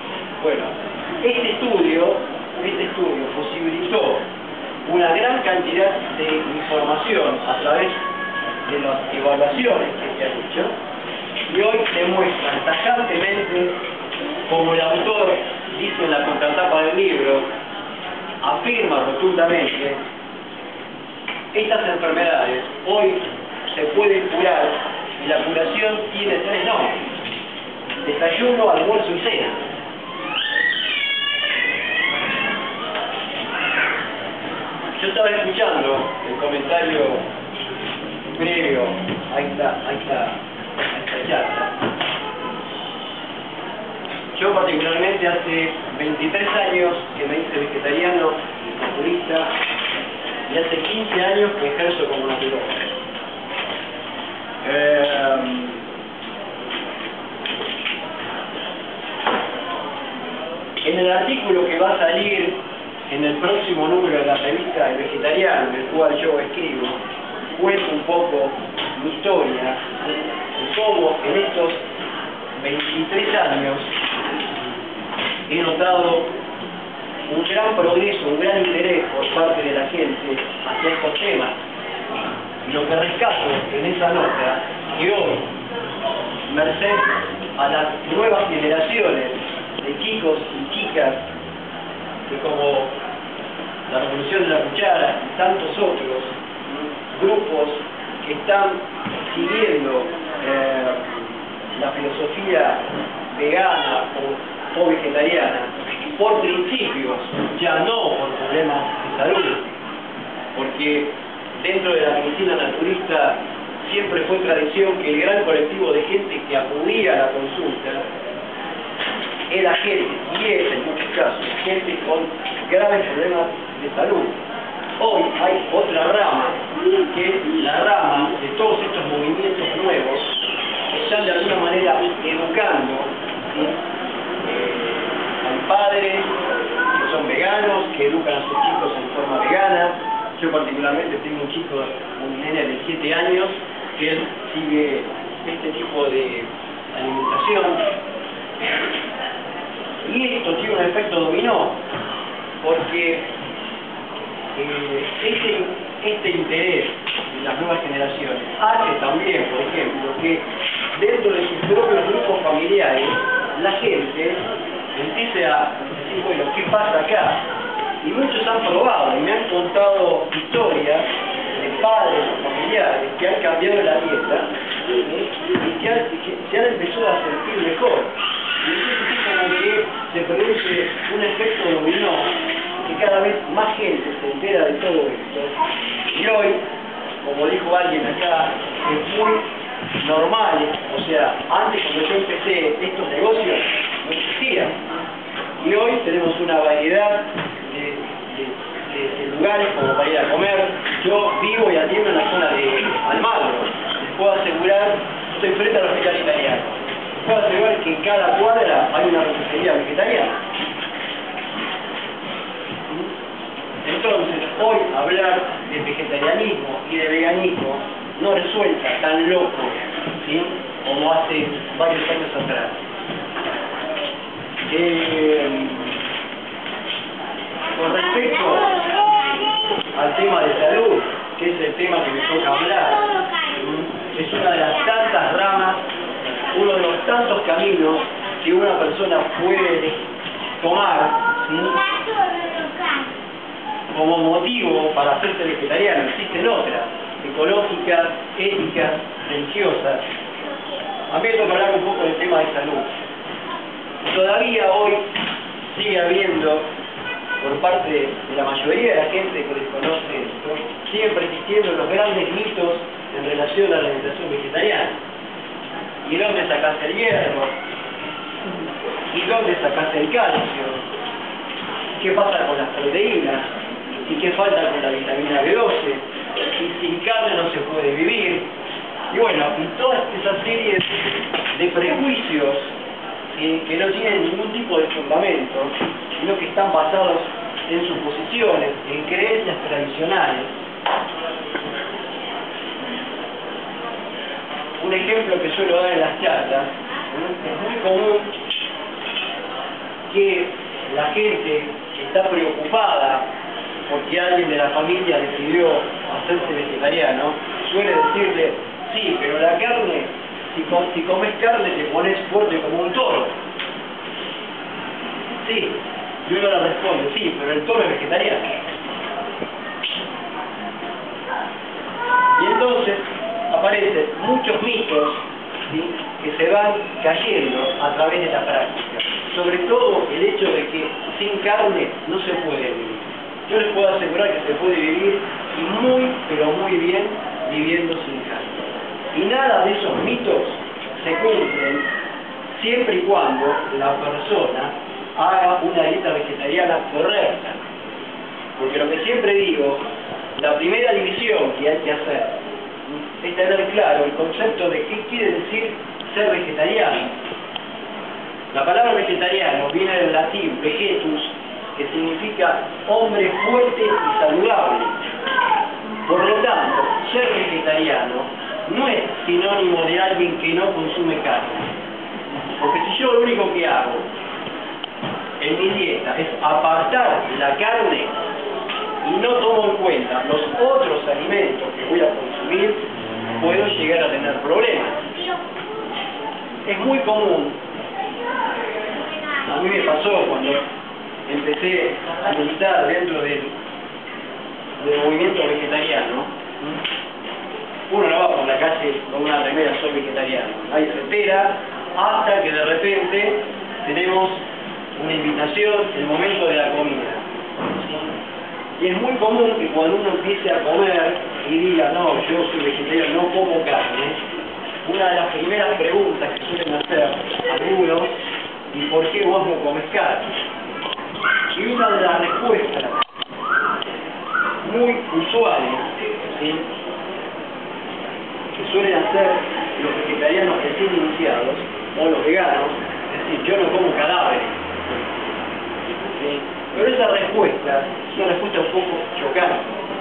Bueno, este estudio, este estudio posibilitó una gran cantidad de información a través de las evaluaciones que se han hecho y hoy demuestran tajantemente como el autor dice en la contratapa del libro, afirma rotundamente, estas enfermedades hoy se pueden curar y la curación tiene tres nombres, desayuno, almuerzo y cena. Yo estaba escuchando el comentario previo a esta, a esta, a esta charla yo particularmente hace 23 años que me hice vegetariano naturista y hace 15 años que ejerzo como naturólogo. Eh, en el artículo que va a salir en el próximo número de la revista El Vegetariano, en el cual yo escribo, cuento un poco mi historia, de cómo en estos 23 años he notado un gran progreso, un gran interés por parte de la gente hacia estos temas. Y lo que rescato en esa nota, que hoy, merced a las nuevas generaciones de chicos y chicas, como la Revolución de la Cuchara y tantos otros grupos que están siguiendo eh, la filosofía vegana o o vegetariana por principios, ya no por problemas de salud, porque dentro de la medicina naturista siempre fue tradición que el gran colectivo de gente que acudía a la consulta era gente, y es en muchos casos, gente con graves problemas de salud. Hoy hay otra rama, que es la rama de todos estos movimientos nuevos que están de alguna manera educando padres que son veganos, que educan a sus chicos en forma vegana. Yo particularmente tengo un chico, un nene de 7 años, que él sigue este tipo de alimentación. Y esto tiene un efecto dominó, porque eh, este, este interés de las nuevas generaciones hace también, por ejemplo, que dentro de sus propios grupos familiares, la gente empiece a decir, bueno, ¿qué pasa acá? Y muchos han probado y me han contado historias padres o familiares que han cambiado la dieta y que, se han empezado a sentir mejor. Y entonces es como que se produce un efecto dominó, que cada vez más gente se entera de todo esto. Y hoy, como dijo alguien acá, es muy normal, o sea, antes cuando yo empecé estos negocios no existían. Y hoy tenemos una variedad de, eh, lugares como para ir a comer. Yo vivo y atiendo en la zona de Almagro. Les puedo asegurar, estoy frente al hospital italiano. Les puedo asegurar que en cada cuadra hay una roticería vegetariana. Entonces, hoy hablar de vegetarianismo y de veganismo no resulta tan loco, ¿sí? como hace varios años atrás. Eh, con respecto al tema de salud, que es el tema que me toca hablar, es una de las tantas ramas, uno de los tantos caminos que una persona puede tomar como motivo para hacerse vegetariano. Existen otras, ecológicas, éticas, religiosas. A mí me toca hablar un poco del tema de salud. Todavía hoy sigue habiendo, por parte de la mayoría de la gente que desconoce esto, siguen persistiendo los grandes mitos en relación a la alimentación vegetariana. ¿Y dónde sacaste el hierro? ¿Y dónde sacaste el calcio? ¿Qué pasa con las proteínas? ¿Y qué falta con la vitamina B12? Y sin carne no se puede vivir. Y bueno, y toda esa serie de prejuicios que no tienen ningún tipo de fundamento, sino que están basados en suposiciones, en creencias tradicionales. Un ejemplo que suelo dar en las charlas, es muy común que la gente que está preocupada porque alguien de la familia decidió hacerse vegetariano, suele decirle, sí, pero la carne, si, comes carne te pones fuerte como un toro. Sí, y uno le responde, sí, pero el toro es vegetariano. Y entonces aparecen muchos mitos que se van cayendo a través de la práctica. Sobre todo el hecho de que sin carne no se puede vivir. Yo les puedo asegurar que se puede vivir muy, pero muy bien viviendo sin carne. Y nada de esos mitos se cumplen siempre y cuando la persona haga una dieta vegetariana correcta. Porque lo que siempre digo, la primera división que hay que hacer es tener claro el concepto de qué quiere decir ser vegetariano. La palabra vegetariano viene del latín vegetus, que significa hombre fuerte y saludable. Por lo tanto, ser vegetariano no es sinónimo de alguien que no consume carne. Porque si yo lo único que hago en mi dieta es apartar la carne y no tomo en cuenta los otros alimentos que voy a consumir, puedo llegar a tener problemas. Es muy común, a mí me pasó cuando empecé a militar dentro del, movimiento vegetariano, uno no va por la calle con una remera soy vegetariano, hay espera hasta que de repente tenemos una invitación, el momento de la comida. Y es muy común que cuando uno empiece a comer y diga, no, yo soy vegetariano, no como carne, una de las primeras preguntas que suelen hacer algunos, ¿y por qué vos no comes carne? Y una de las respuestas muy usuales que suelen hacer los vegetarianos recién iniciados o los veganos, es decir, yo no como cadáveres. Pero esa respuesta es una respuesta un poco chocante,